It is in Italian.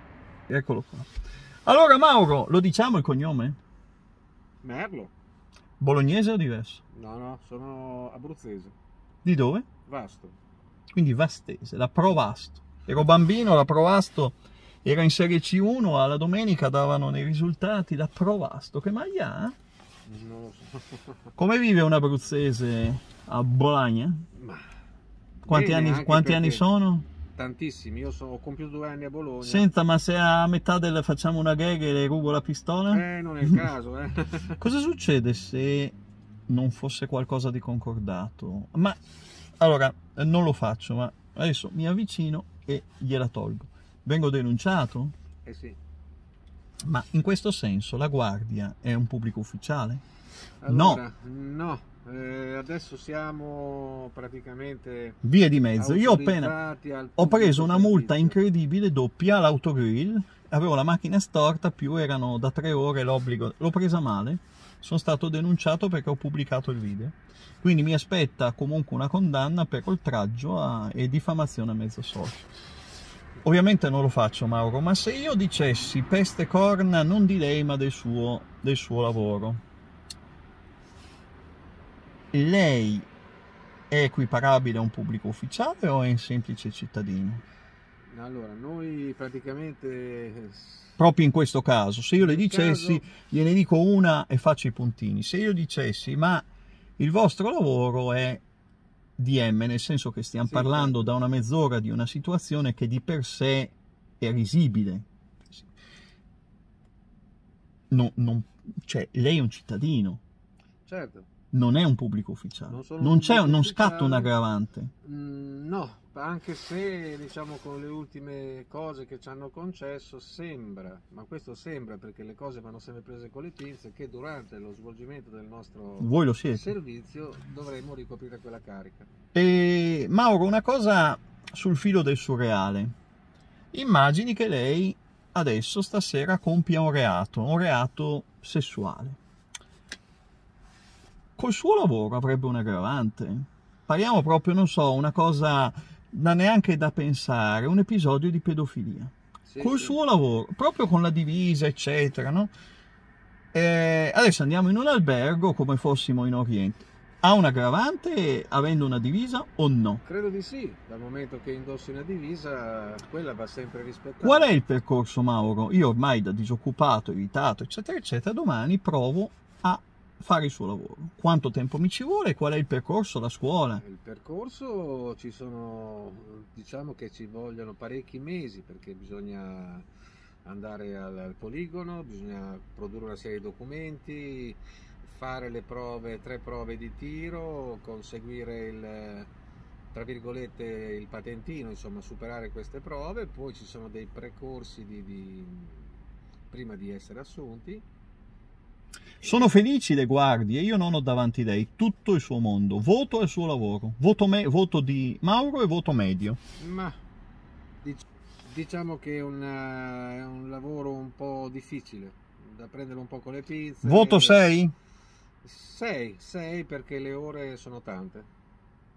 Eccolo qua. Allora Mauro, lo diciamo il cognome? Merlo? Bolognese o diverso? No, no, sono abruzzese. Di dove? Vasto. Quindi Vastese, la Provasto. Ero bambino, la Provasto era in Serie C1, alla domenica davano nei risultati la Provasto. Che maglia ha? Non lo so. Come vive un abruzzese a Bologna? Ma Quanti, bene, anni, quanti anni sono? Tantissimi, io so- ho compiuto due anni a Bologna. Senta, ma se a metà del facciamo una gag e le rubo la pistola? Eh, non è il caso, eh. Cosa succede se non fosse qualcosa di concordato? Ma allora non lo faccio, ma adesso mi avvicino e gliela tolgo. Vengo denunciato? eh sì. Ma in questo senso la guardia è un pubblico ufficiale? Allora, no. Eh, adesso siamo praticamente Via di mezzo. Io appena ho preso una multa incredibile doppia all'autogrill. Avevo la macchina storta, più erano da tre ore l'obbligo. L'ho presa male. Sono stato denunciato perché ho pubblicato il video. Quindi mi aspetta comunque una condanna per oltraggio a- e diffamazione a mezzo social. Ovviamente non lo faccio, Mauro, ma se io dicessi peste corna non di lei ma del suo, del suo lavoro, lei è equiparabile a un pubblico ufficiale o è un semplice cittadino? Allora, noi praticamente Proprio in questo caso, se io le dicessi, caso- gliene dico una e faccio i puntini, se io dicessi ma il vostro lavoro è DM, nel senso che stiamo Sì, parlando certo. da una mezz'ora di una situazione che di per sé è risibile. No- non- cioè, lei è un cittadino, certo, non è un pubblico ufficiale. Non Non, pubblico non scatta un aggravante. Mm, no, anche se diciamo con le ultime cose che ci hanno concesso sembra, ma questo sembra perché le cose vanno sempre prese con le pinze, che durante lo svolgimento del nostro servizio dovremmo ricoprire quella carica. E Mauro, una cosa sul filo del surreale. Immagini che lei adesso stasera compia un reato, un reato sessuale. Col suo lavoro avrebbe un aggravante. Parliamo proprio, non so, una cosa da neanche da pensare, un episodio di pedofilia. Sì, Col sì. suo lavoro, proprio con la divisa, eccetera, no? Eh, adesso andiamo in un albergo come fossimo in Oriente. Ha un aggravante avendo una divisa o no? Credo di sì, dal momento che indossi una divisa, quella va sempre rispettata. Qual è il percorso, Mauro? Io ormai da disoccupato, evitato, eccetera, eccetera, domani provo a fare il suo lavoro. Quanto tempo mi ci vuole? Qual è il percorso, la scuola? Il percorso ci sono, diciamo che ci vogliono parecchi mesi perché bisogna andare al, al poligono, bisogna produrre una serie di documenti, fare le prove, tre prove di tiro, conseguire il, tra virgolette, il patentino, insomma, superare queste prove, poi ci sono dei precorsi di, di- prima di essere assunti. Sono felici le guardie, io non ho davanti lei tutto il suo mondo, voto il suo lavoro, voto, me- voto di Mauro e voto medio. Ma dic- diciamo che è un, eh, è un lavoro un po' difficile da prendere un po' con le pinze. Voto 6? 6, 6 perché le ore sono tante.